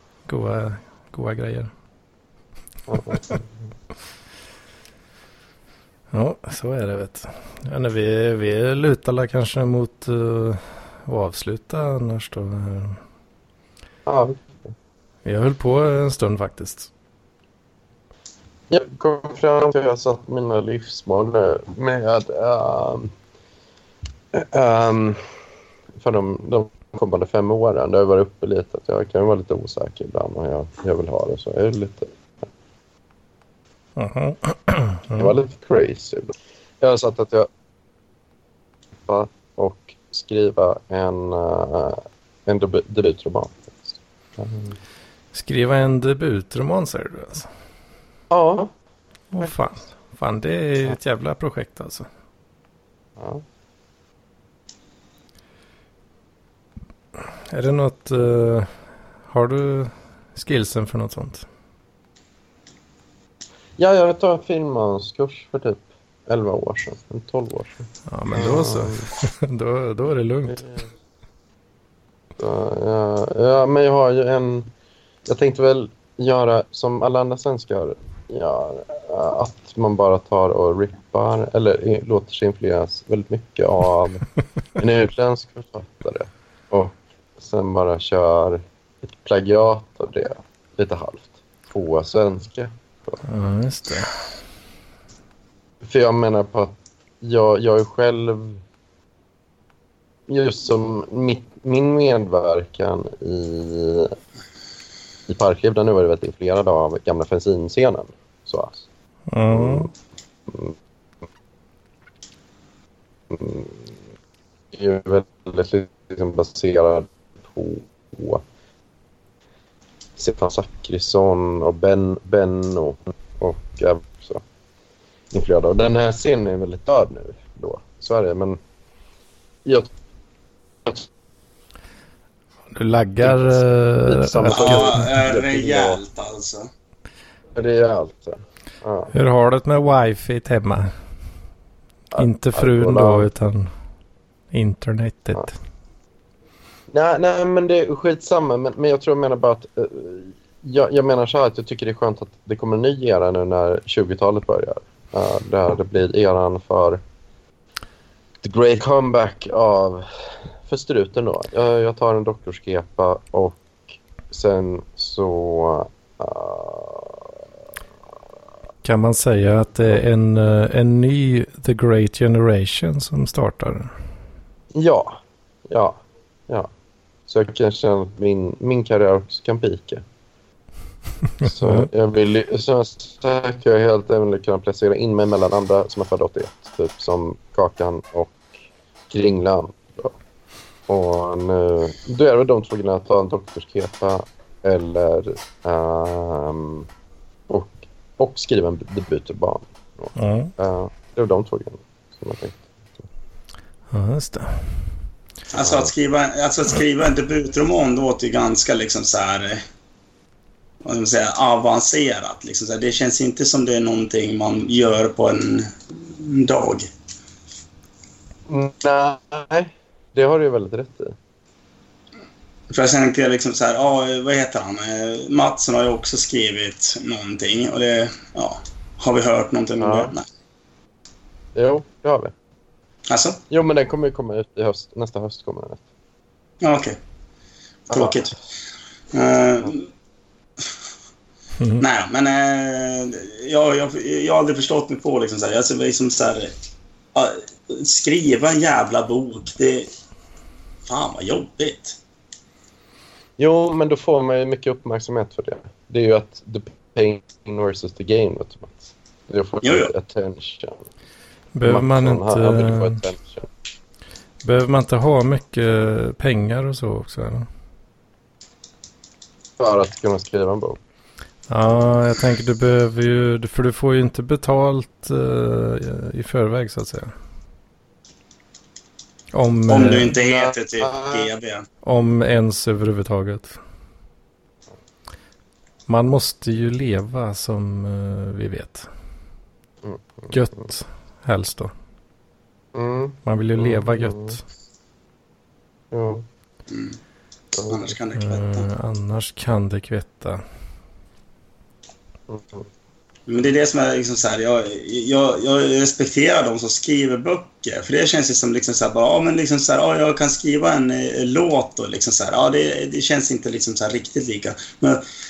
Goa, goa grejer. Ja, så är det vet du. Ja, när vi, vi lutar kanske mot uh, att avsluta annars då. Ja, Vi höll på en stund faktiskt. Jag kom fram till att jag satt mina livsmål nu med um, um, för de, de kommande fem åren. Det har varit uppe lite att jag kan vara lite osäker ibland och jag, jag vill ha det så. Jag är lite, Det var lite crazy. Jag satt att jag och skriva en, uh, en debut, debutroman. Mm. Skriva en debutroman säger du alltså? Ja. Åh fan. Fan det är ett jävla projekt alltså. ja. Är det något... eh, har du skillsen för något sånt? Ja, jag tog en filmmanskurs för typ 11 år sedan. En 12 år sedan. Ja men då så. då, då är det lugnt. Ja, ja, ja, men jag har ju en... Jag tänkte väl göra som alla andra svenskar gör. Att man bara tar och rippar eller låter sig influeras väldigt mycket av en utländsk författare. Och sen bara kör ett plagiat av det, lite halvt, på svenska. Ja just det. För jag menar på att jag, jag är själv... Just som mitt, min medverkan i, i Parkliv, där nu var det väldigt influerad av gamla fanzinscenen. Så alltså. Ja. Mm, är ju väldigt liksom baserad på Stefan Zackrisson och ben, Benno och även också influerad av. Den här scenen är väldigt död nu då, så är det. Men jag Du laggar eh. Ja, rejält alltså. det är allt. Ja. Hur har du det med wifi hemma? Inte frun då utan internetet. Nej, nej, men det är skitsamma. Men, men jag tror jag menar bara att... eh, jag, jag menar så här att jag tycker det är skönt att det kommer en ny era nu när 20-talet börjar. Uh, där det blir eran för the great comeback av... För struten då. Jag, jag tar en doktorskepa och sen så... eh, Kan man säga att det är en, eh, en ny The Great Generation som startar? ja, ja, ja. Så jag kan känna att min, min karriär kan pika. Så jag vill så säkert jag helt även kunna placera in mig mellan andra som är födda 81. Typ som Kakan och Kringlan. Och nu, då är det de två grejerna. Ta en doktorskepa eller ehm, och, och skriva en debutroman. Ja, Uh, det är de två grejerna som jag tänkte. ja just det. Alltså att skriva, alltså att skriva en debutroman låter ju ganska liksom så här... eh, Vad ska man säga? Avancerat. Liksom så här. Det känns inte som det är någonting man gör på en dag. Nej, det har du ju väldigt rätt i. För jag tänker liksom så här, ja, vad heter han? Eh, Mattsson har ju också skrivit någonting och det, ja, har vi hört någonting om Ja. det? Nej. Jo, det har vi. Alltså? Jo, men den kommer ju komma ut i höst. Nästa höst kommer den. Ja, okej. Tråkigt. Eh, Mhm. Nej, men eh, jag, jag, jag har aldrig förstått mig på liksom så här, alltså, liksom så här, ja, skriva en jävla bok, det... Fan vad jobbigt. Jo, men då får man ju mycket uppmärksamhet för det. Det är ju att the pain versus the gain, vet du, Mats. Jag får Jo, jo. attention. Behöver man, inte, behöver man inte ha mycket pengar och så också? Eller? För att kunna skriva en bok. Ja, jag tänker du behöver ju, för du får ju inte betalt eh, i förväg så att säga. Om, Om eh, du inte heter typ. GB. om ens överhuvudtaget. Man måste ju leva som eh, vi vet. Mm. Gött helst då. Mm. Man vill ju Mm. leva gött. Jo. Mm. Annars kan det kvätta. Eh, annars kan det kvätta. Mm. Men det är det som är liksom så här, jag, jag, jag respekterar de som skriver böcker. För det känns ju som liksom så här, bara, ja, men liksom så här, ja, jag kan skriva en eh, låt och liksom så här, ja, det, det känns inte liksom så här riktigt lika. Men